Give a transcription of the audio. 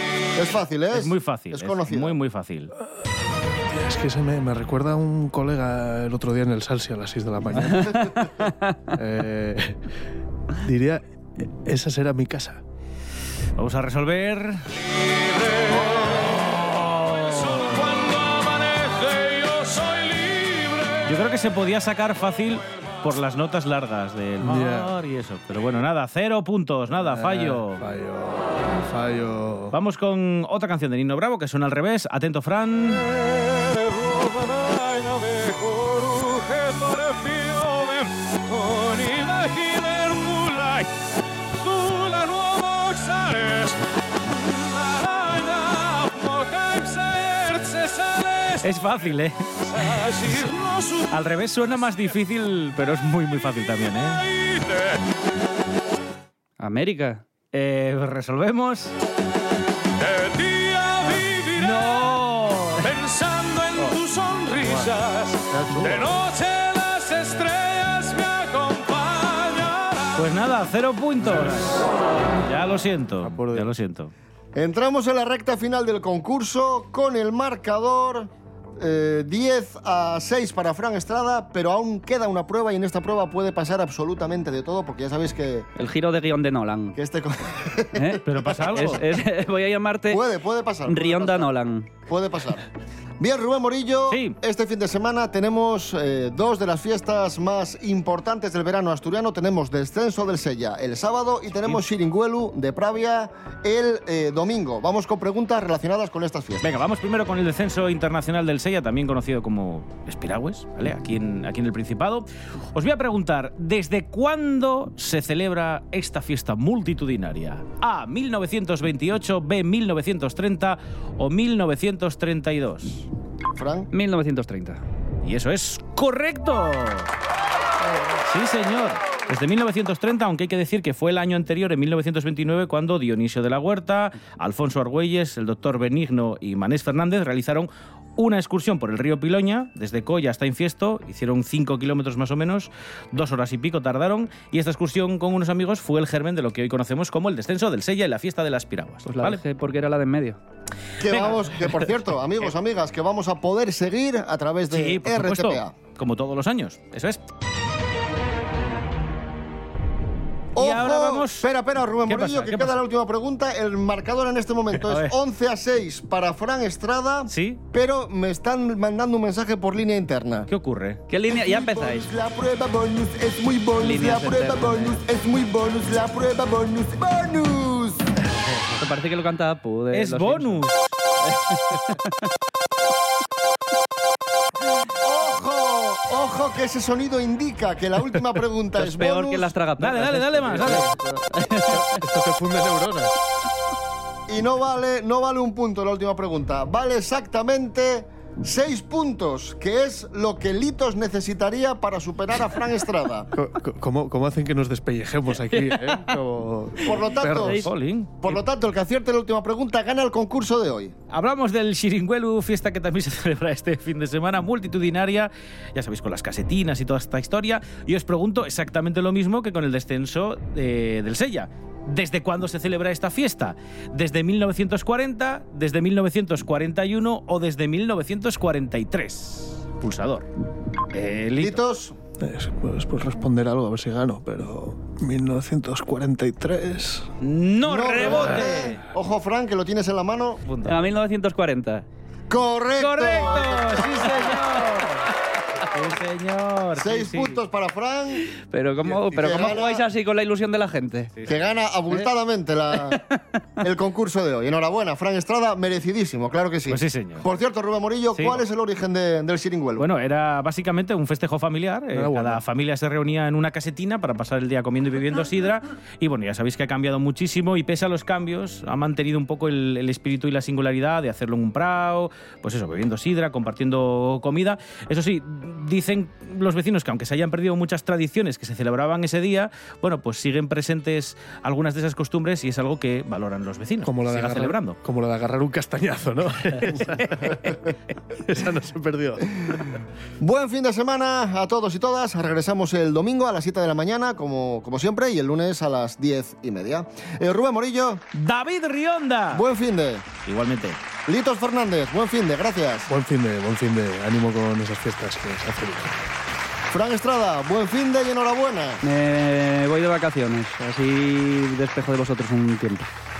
Es fácil, ¿eh? Es muy fácil. Es conocido. Muy, muy fácil. Es que se me, me recuerda a un colega el otro día en el Salsi a las 6 de la mañana. Eh, diría, esa será mi casa. Vamos a resolver. Yo creo que se podía sacar fácil por las notas largas del mar y eso. Pero bueno, nada, cero puntos, nada, fallo. Ah, fallo, fallo. Vamos con otra canción de Nino Bravo que suena al revés. Atento, Fran. Es fácil, ¿eh? Al revés suena más difícil, pero es muy, muy fácil también, ¿eh? América. Eh, resolvemos. No. Pensando en Oh. tus sonrisas, de noche las estrellas me acompañan. Pues nada, cero puntos. Ya lo siento, ya lo siento. Entramos en la recta final del concurso con el marcador eh, 10 a 6 para Fran Estrada, pero aún queda una prueba y en esta prueba puede pasar absolutamente de todo porque ya sabéis que, El giro de guión de Nolan. que este... con- ¿Eh? Pero pasa algo. Es- es- voy a llamarte puede, puede pasar. puede Rionda pasar. Nolan. Puede pasar. Bien, Rubén Morillo, este fin de semana tenemos eh, dos de las fiestas más importantes del verano asturiano. Tenemos Descenso del Sella el sábado y tenemos Shiringuelu de Pravia el eh, domingo. Vamos con preguntas relacionadas con estas fiestas. Venga, vamos primero con el descenso internacional del Sella, también conocido como Espiragües, ¿vale? Aquí en, aquí en el Principado. Os voy a preguntar, ¿desde cuándo se celebra esta fiesta multitudinaria? A, 1928, B, 1930 o 1932. Fran. 1930. Y eso es correcto. Sí, señor. Desde 1930, aunque hay que decir que fue el año anterior, en 1929, cuando Dionisio de la Huerta, Alfonso Argüelles, el doctor Benigno y Manés Fernández realizaron una excursión por el río Piloña, desde Coya hasta Infiesto, hicieron 5 kilómetros más o menos, dos horas y pico tardaron, y esta excursión con unos amigos fue el germen de lo que hoy conocemos como el descenso del Sella y la fiesta de las piraguas. Pues la dejé porque era la de en medio. Que vamos, que por cierto, amigos, amigas, que vamos a poder seguir a través de Eh. Sí, por RTPA. supuesto, como todos los años, eso es. Ojo, Espera, espera, Rubén ¿Qué Morillo, pasa? que ¿Qué queda pasa? la última pregunta. El marcador en este A momento ver. es 11 a 6 para Fran Estrada. Sí. Pero me están mandando un mensaje por línea interna. ¿Qué ocurre? ¿Qué línea? Ya empezáis. La prueba bonus es muy bonus. Líneas la prueba internas. bonus es muy bonus. La prueba bonus. ¡Bonus! Me parece que Eh, lo canta Apu. de Es Los bonus. ¡Ojo! ¡Ojo! Que ese sonido indica que la última pregunta Esto es, es peor bonus. que las ¿eh? tragaperras. Dale, dale, dale más, dale. Esto te funde neuronas. Y no vale, no vale un punto la última pregunta. Vale exactamente seis puntos, que es lo que Litos necesitaría para superar a Fran Estrada. Co- co- ¿Cómo, cómo hacen que nos despellejemos aquí, eh? Como Por lo tanto, perros. por lo tanto, el que acierte la última pregunta gana el concurso de hoy. Hablamos del Shiringuelu, fiesta que también se celebra este fin de semana, multitudinaria, ya sabéis, con las casetinas y toda esta historia. Y os pregunto exactamente lo mismo que con el descenso eh, del Sella. ¿Desde cuándo se celebra esta fiesta? ¿Desde 1940, desde 1941 o desde 1943? Pulsador. Eh, Litos. Es- Pues, pues responder algo, a ver si gano, pero. 1943. ¡No, rebote! Ojo, Fran, que lo tienes en la mano. A 1940. ¡Correcto! ¡Correcto! ¡Sí, señor! ¡Sí, señor! Seis puntos para Fran, Pero ¿cómo, pero que ¿cómo gana- jugáis así con la ilusión de la gente? que gana abultadamente la- el concurso de hoy. Enhorabuena, Fran Estrada, merecidísimo, claro que sí. Pues sí, señor. Por cierto, Rubén Morillo, Sí. ¿cuál es el origen de- del Siringuelo? Bueno, era básicamente un festejo familiar. eh, Era cada bueno. familia se reunía en una casetina para pasar el día comiendo y bebiendo sidra. Y bueno, ya sabéis que ha cambiado muchísimo y pese a los cambios, ha mantenido un poco el, el espíritu y la singularidad de hacerlo en un prao, pues eso, bebiendo sidra, compartiendo comida. Eso sí, dicen los vecinos que aunque se hayan perdido muchas tradiciones que se celebraban ese día, bueno, pues siguen presentes algunas de esas costumbres y es algo que valoran los vecinos. Como la, Se de va agarrar, celebrando. como la de agarrar un castañazo, ¿no? Esa- Esa no se perdió. Buen fin de semana a todos y todas. Regresamos el domingo a las 7 de la mañana, como, como siempre, y el lunes a las 10 y media. Eh, Rubén Morillo. David Rionda. Buen fin de. Igualmente. Litos Fernández, buen fin de, gracias. Buen fin de, buen fin de. Ánimo con esas fiestas que se hacen. Fran Estrada, buen fin de y enhorabuena. Me voy de vacaciones, así despejo de vosotros un tiempo.